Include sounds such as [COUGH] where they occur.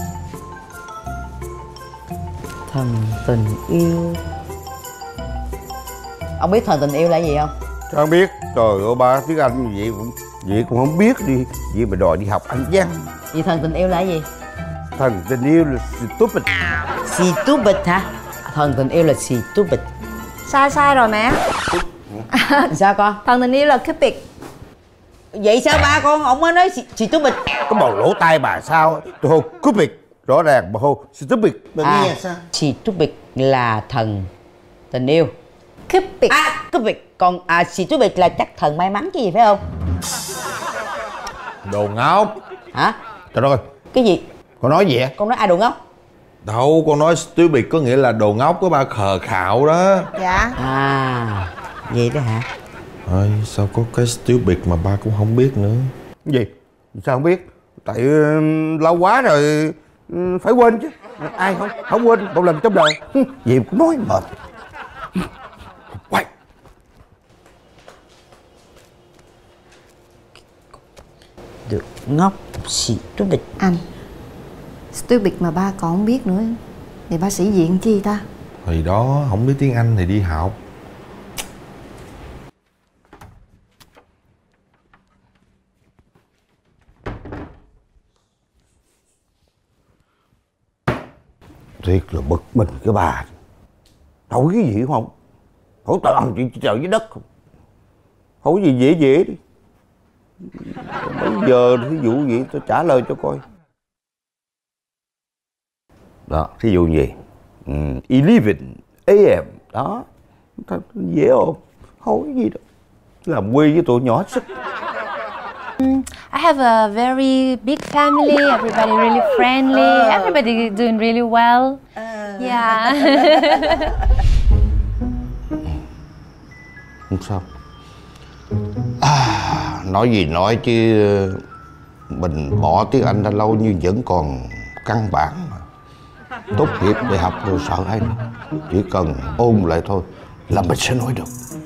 Thần tình yêu. Ông biết thần tình yêu là gì không? Không biết. Trời ơi ba tiếng Anh như vậy cũng Vậy cũng không biết đi. Vậy mà đòi đi học Anh văn Vì thần tình yêu là gì? Thần tình yêu là stupid Stupid hả? Thần tình yêu là stupid sai sai rồi mẹ. [LAUGHS] Sao con? thần tình yêu là cupid Vậy sao ba con ông mới nói stupid Cái bầu lỗ tai bà sao? Tôi hô stupid Rõ ràng bà hô stupid Bà à, nghe sao Stupid là thần tình yêu. Cupid À stupid Còn à, stupid là chắc thần may mắn chứ gì phải không? đồ ngốc. Hả? Trời đất ơi. Cái gì? Con nói gì vậy? Con nói ai đồ ngốc? đâu con nói stupid có nghĩa là đồ ngốc của ba khờ khạo đó. Dạ. À Vậy đó hả? Ôi, sao có cái stupid mà ba cũng không biết nữa? Cái gì? Sao không biết? Tại lâu quá rồi Phải quên chứ. Ai không Không quên Một lần trong đời. Gì cũng nói mệt. Quay Được ngốc stupid anh stupid mà ba còn không biết nữa. Thì ba sĩ diện chi ta? Thì đó không biết tiếng anh thì đi học. Thiệt là bực mình cái bà. Hỏi cái gì không? Hỏi toàn chuyện trời với đất không? Hỏi gì dễ dễ đi. Bây giờ thí dụ vậy tôi trả lời cho coi Đó, thí dụ gì um, 11 AM Đó Thật dễ không Hỏi cái gì đâu Làm quê với tụi nhỏ sức I have a very big family. Everybody really friendly. Everybody doing really well. Yeah. [LAUGHS] Không sao à, Nói gì nói chứ Mình bỏ tiếng Anh đã lâu nhưng vẫn còn căn bản mà Tốt nghiệp đại học rồi sợ ai nữa. Chỉ cần ôn lại thôi Là mình sẽ nói được.